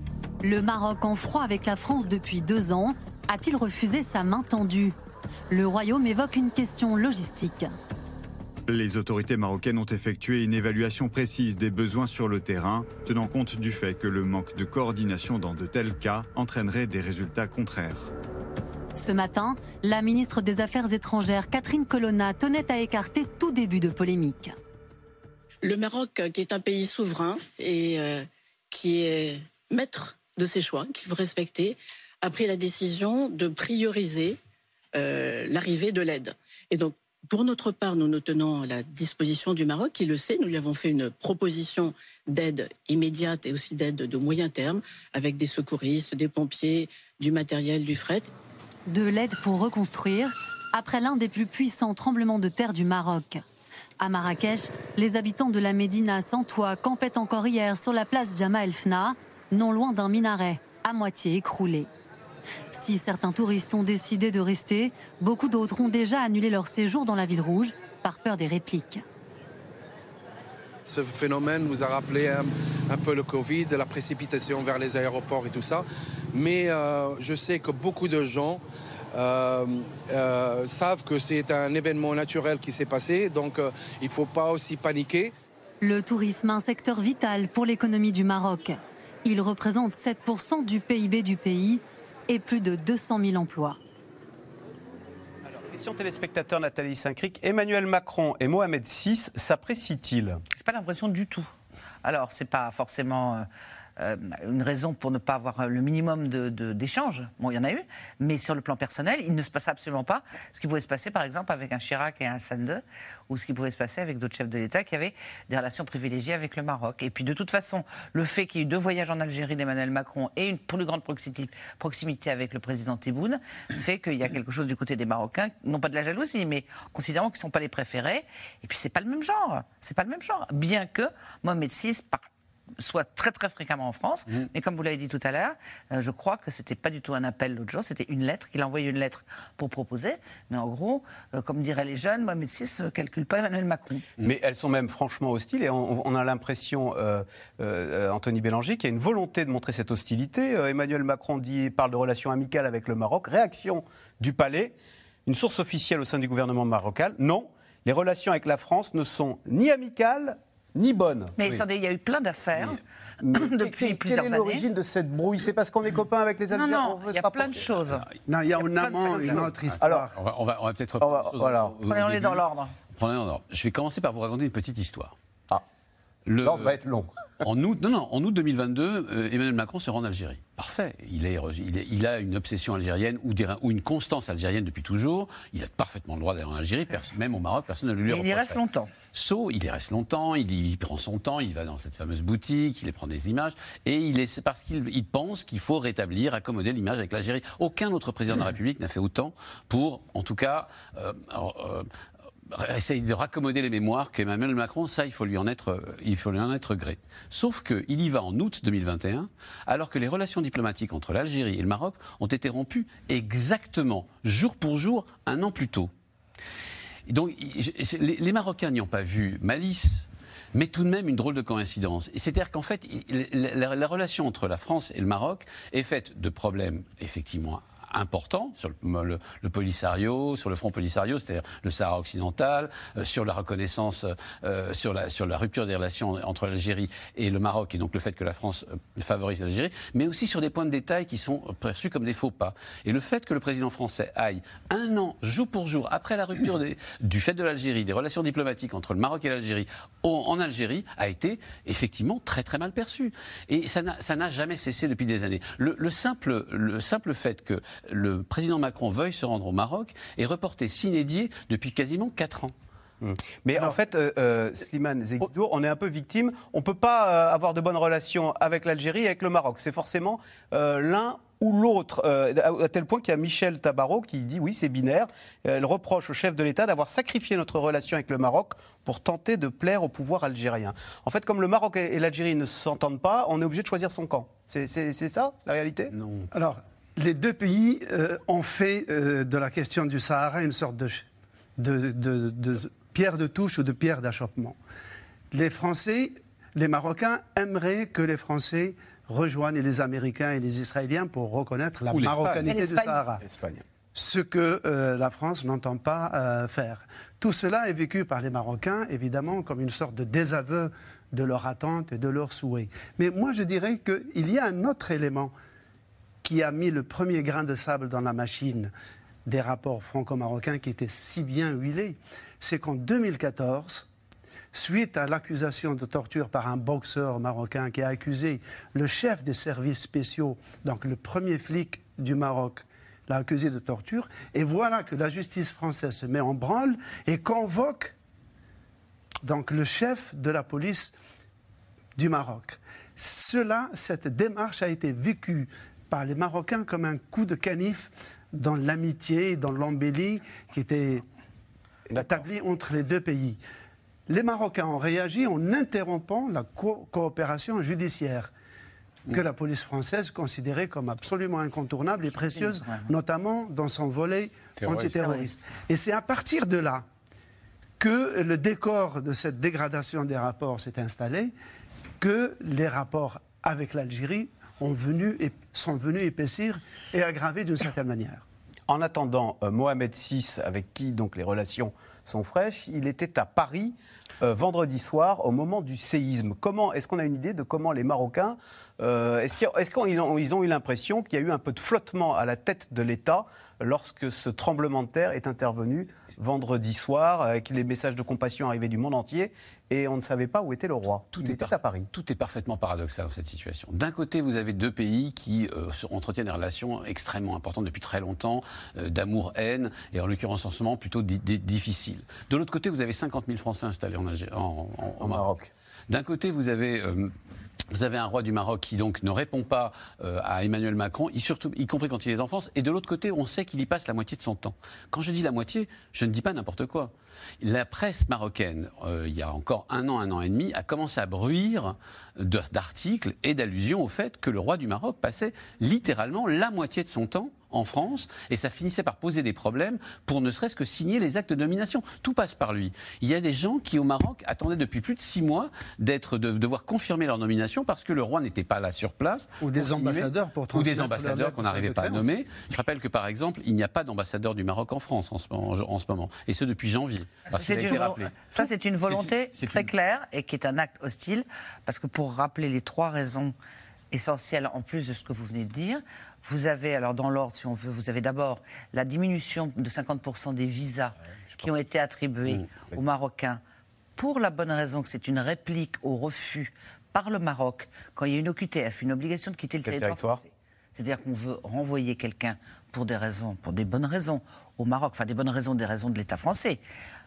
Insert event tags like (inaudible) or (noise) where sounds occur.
Le Maroc en froid avec la France depuis deux ans a-t-il refusé sa main tendue? Le Royaume évoque une question logistique. Les autorités marocaines ont effectué une évaluation précise des besoins sur le terrain, tenant compte du fait que le manque de coordination dans de tels cas entraînerait des résultats contraires. Ce matin, la ministre des Affaires étrangères, Catherine Colonna, tenait à écarter tout début de polémique. Le Maroc, qui est un pays souverain et euh, qui est maître de ses choix, qu'il faut respecter, a pris la décision de prioriser euh, l'arrivée de l'aide. Et donc, pour notre part, nous nous tenons à la disposition du Maroc, qui le sait. Nous lui avons fait une proposition d'aide immédiate et aussi d'aide de moyen terme, avec des secouristes, des pompiers, du matériel, du fret. De l'aide pour reconstruire, après l'un des plus puissants tremblements de terre du Maroc. À Marrakech, les habitants de la Médina sans toit campaient encore hier sur la place Jama El Fna, non loin d'un minaret à moitié écroulé. Si certains touristes ont décidé de rester, beaucoup d'autres ont déjà annulé leur séjour dans la ville rouge par peur des répliques. Ce phénomène nous a rappelé un, peu le Covid, la précipitation vers les aéroports et tout ça. Mais euh, je sais que beaucoup de gens euh, euh, savent que c'est un événement naturel qui s'est passé, donc il ne faut pas aussi paniquer. Le tourisme, un secteur vital pour l'économie du Maroc. Il représente 7% du PIB du pays et plus de 200 000 emplois. Alors, question téléspectateur Nathalie Saint-Cric. Emmanuel Macron et Mohamed VI s'apprécient-ils? Je n'ai pas l'impression du tout. Alors, c'est pas forcément euh, une raison pour ne pas avoir le minimum d'échanges. De, bon, il y en a eu, mais sur le plan personnel, il ne se passe absolument pas ce qui pouvait se passer, par exemple, avec un Chirac et un Sande, ou ce qui pouvait se passer avec d'autres chefs de l'État qui avaient des relations privilégiées avec le Maroc. Et puis, de toute façon, le fait qu'il y ait eu deux voyages en Algérie d'Emmanuel Macron et une plus grande proximité avec le président Tebboune fait qu'il y a quelque chose du côté des Marocains, non pas de la jalousie, mais considérant qu'ils ne sont pas les préférés. Et puis, c'est pas le même genre. C'est pas le même genre. Bien que Mohamed VI, par soit très très fréquemment en France. Mmh. Mais comme vous l'avez dit tout à l'heure, euh, je crois que c'était pas du tout un appel l'autre jour, c'était une lettre, qu'il a envoyé une lettre pour proposer. Mais en gros, euh, comme diraient les jeunes, Mohamed VI ne calcule pas Emmanuel Macron. Mmh. Mais elles sont même franchement hostiles et on, a l'impression, euh, Anthony Bélanger, qu'il y a une volonté de montrer cette hostilité. Emmanuel Macron dit, parle de relations amicales avec le Maroc. Réaction du palais. Une source officielle au sein du gouvernement marocain, non, les relations avec la France ne sont ni amicales ni bonne. Mais attendez, il y a eu plein d'affaires (coughs) depuis plusieurs années. Quelle est l'origine de cette brouille? C'est parce qu'on est copains avec les Algériens Non, non, il y a plein de choses. Non, il y a en amont une autre histoire. Alors, on va, on va, peut-être reprendre voilà. Prenons-les dans l'ordre. Prenons-les dans l'ordre. Je vais commencer par vous raconter une petite histoire. Ah. L'ordre va être long. (laughs) En août, non, non, en août 2022, euh, Emmanuel Macron se rend en Algérie. Parfait. Il, est, il, a une obsession algérienne ou, ou, une constance algérienne depuis toujours. Il a parfaitement le droit d'aller en Algérie. même au Maroc, personne ne lui reproche. Il y reste longtemps. So, il y reste longtemps, il, prend son temps, il va dans cette fameuse boutique, il prend des images, et parce qu'il pense qu'il faut rétablir, accommoder l'image avec l'Algérie. Aucun autre président de la République n'a fait autant pour, en tout cas, euh, euh, essaye de raccommoder les mémoires qu'Emmanuel Macron, ça, il faut lui en être, il faut lui en être gré. Sauf qu'il y va en août 2021, alors que les relations diplomatiques entre l'Algérie et le Maroc ont été rompues exactement, jour pour jour, un an plus tôt. Donc, les, Marocains n'y ont pas vu malice, mais tout de même une drôle de coïncidence. C'est-à-dire qu'en fait, la, la, relation entre la France et le Maroc est faite de problèmes effectivement important sur le, Polisario, sur le front Polisario, c'est-à-dire le Sahara occidental, euh, sur la reconnaissance, euh, sur, la, sur la rupture des relations entre l'Algérie et le Maroc, et donc le fait que la France euh, favorise l'Algérie, mais aussi sur des points de détail qui sont perçus comme des faux pas. Et le fait que le président français aille un an, jour pour jour, après la rupture du fait de l'Algérie, des relations diplomatiques entre le Maroc et l'Algérie, en Algérie, a été effectivement très très mal perçu. Et ça n'a jamais cessé depuis des années. Le, simple, le simple fait que le président Macron veuille se rendre au Maroc est reporté s'inédier depuis quasiment 4 ans. Hmm. Mais en fait, euh, euh, Slimane on est un peu victime. On ne peut pas euh, avoir de bonnes relations avec l'Algérie et avec le Maroc. C'est forcément l'un ou l'autre, à tel point qu'il y a Michel Tabarot qui dit oui, c'est binaire. Elle reproche au chef de l'État d'avoir sacrifié notre relation avec le Maroc pour tenter de plaire au pouvoir algérien. En fait, comme le Maroc et l'Algérie ne s'entendent pas, on est obligé de choisir son camp. C'est ça, la réalité? Non. Alors, les deux pays euh, ont fait euh, de la question du Sahara une sorte de, pierre de touche ou de pierre d'achoppement. Les Français, les Marocains aimeraient que les Français rejoignent les Américains et les Israéliens pour reconnaître la marocanité du Sahara. Ce que euh, la France n'entend pas faire. Tout cela est vécu par les Marocains, évidemment, comme une sorte de désaveu de leur attente et de leurs souhaits. Mais moi, je dirais qu'il y a un autre élément qui a mis le premier grain de sable dans la machine des rapports franco-marocains qui étaient si bien huilés, c'est qu'en 2014, suite à l'accusation de torture par un boxeur marocain qui a accusé le chef des services spéciaux, donc le premier flic du Maroc, l'a accusé de torture. Et voilà que la justice française se met en branle et convoque donc le chef de la police du Maroc. Cela, cette démarche a été vécue par les Marocains comme un coup de canif dans l'amitié, dans l'embellie qui était établie entre les deux pays. Les Marocains ont réagi en interrompant la coopération judiciaire que la police française considérait comme absolument incontournable et précieuse, notamment dans son volet antiterroriste. Et c'est à partir de là que le décor de cette dégradation des rapports s'est installé, que les rapports avec l'Algérie ont venu, sont venus épaissir et aggraver d'une certaine manière. En attendant, euh, Mohamed VI, avec qui donc les relations sont fraîches, il était à Paris euh, vendredi soir au moment du séisme. Comment est-ce qu'on a une idée de comment les Marocains euh, est-ce qu'ils ont, eu l'impression qu'il y a eu un peu de flottement à la tête de l'État lorsque ce tremblement de terre est intervenu vendredi soir, avec les messages de compassion arrivés du monde entier, et on ne savait pas où était le roi. Tout est à Paris. Tout est parfaitement paradoxal dans cette situation. D'un côté, vous avez deux pays qui euh, entretiennent des relations extrêmement importantes depuis très longtemps, euh, d'amour-haine, et en l'occurrence en ce moment plutôt difficiles. De l'autre côté, vous avez 50 000 Français installés en, en, Maroc. D'un côté, vous avez vous avez un roi du Maroc qui donc ne répond pas euh, à Emmanuel Macron, y, compris quand il est en France. Et de l'autre côté, on sait qu'il y passe la moitié de son temps. Quand je dis la moitié, je ne dis pas n'importe quoi. La presse marocaine, euh, il y a encore un an, un an et demi, a commencé à bruire d'articles et d'allusions au fait que le roi du Maroc passait littéralement la moitié de son temps en France, et ça finissait par poser des problèmes pour ne serait-ce que signer les actes de nomination. Tout passe par lui. Il y a des gens qui, au Maroc, attendaient depuis plus de six mois d'être, de devoir confirmer leur nomination parce que le roi n'était pas là sur place. Ou des ambassadeurs pour Ou des ambassadeurs qu'on n'arrivait pas à nommer. Je rappelle que, par exemple, il n'y a pas d'ambassadeur du Maroc en France en ce moment, et ce depuis janvier. Ça, c'est une, ça, c'est une volonté très claire et qui est un acte hostile, parce que pour rappeler les trois raisons essentielles, en plus de ce que vous venez de dire, vous avez, alors dans l'ordre, si on veut, vous avez d'abord la diminution de 50% des visas qui ont été attribués mmh, aux Marocains pour la bonne raison que c'est une réplique au refus par le Maroc quand il y a une OQTF, une obligation de quitter le territoire, C'est-à-dire qu'on veut renvoyer quelqu'un pour des raisons, pour des bonnes raisons au Maroc, enfin des bonnes raisons, des raisons de l'État français.